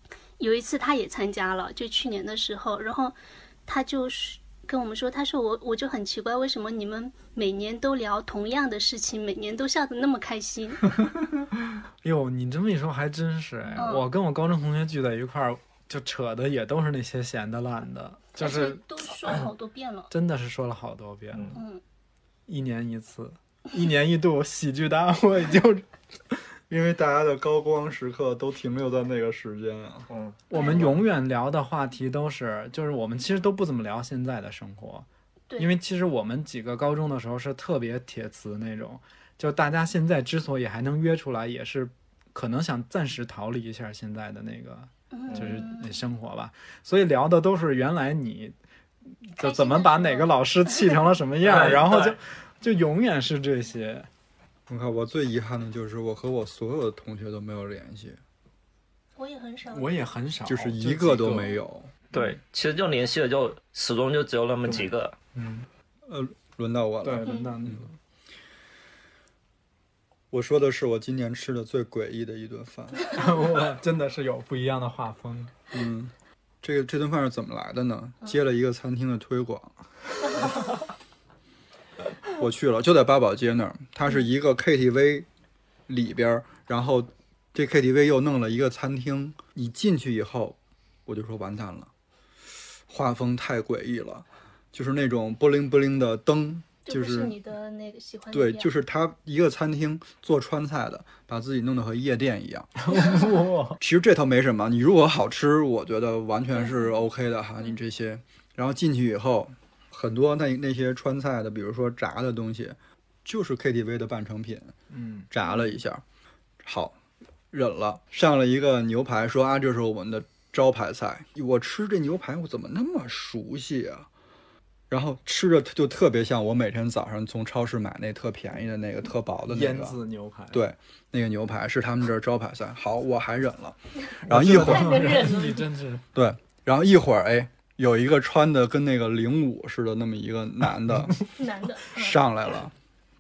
有一次他也参加了，就去年的时候，然后他就是。跟我们说，他说我我就很奇怪，为什么你们每年都聊同样的事情，每年都笑得那么开 心？哟，哎你这么一说还真是哎，嗯我跟我高中同学聚在一块儿，就扯的也都是那些闲的烂的，就而且是都说好多遍了。真的是说了好多遍了，嗯一年一次，一年一度喜剧大会 就。因为大家的高光时刻都停留在那个时间啊，我们永远聊的话题都是，就是我们其实都不怎么聊现在的生活，对因为其实我们几个高中的时候是特别铁磁那种，就大家现在之所以还能约出来，也是可能想暂时逃离一下现在的那个嗯，就是哎生活吧，所以聊的都是原来你开就心怎么把哪个老师气成了什 么样，对然后就对就永远是这些，嗯我靠，我最遗憾的就是我和我所有的同学都没有联系，我也很少。我也很少，哦就是一就个都几没。有。对，其实就联系的就始终就只有那么几个。轮到我了，嗯对，轮到你了。我说的是我今年吃的最诡异的一顿饭。我 真的是有不一样的画风。嗯，这个这顿饭是怎么来的呢？接了一个餐厅的推广， 我去了，就在八宝街那儿，它是一个 KTV 里边儿，然后这 KTV 又弄了一个餐厅，你进去以后，我就说完蛋了，画风太诡异了，就是那种不灵不灵的灯，就不就是是你的那个喜欢的对，店就是他一个餐厅做川菜的，把自己弄得和夜店一样。其实这头没什么，你如果好吃，我觉得完全是 OK 的哈。你这些，然后进去以后，很多那那些川菜的，比如说炸的东西，就是 KTV 的半成品，嗯，炸了一下，好，忍了，上了一个牛排，说啊，这是我们的招牌菜。我吃这牛排，我怎么那么熟悉啊？然后吃着就特别像我每天早上从超市买那特便宜的那个特薄的那腌个，制牛排， 对，那个牛排是他们这儿招牌菜。好，我还忍了，我然后知一道会儿，太忍了你 真是对，然后一会儿，哎，有一个穿的跟那个领舞似的那么一个男的 男的，嗯上来了，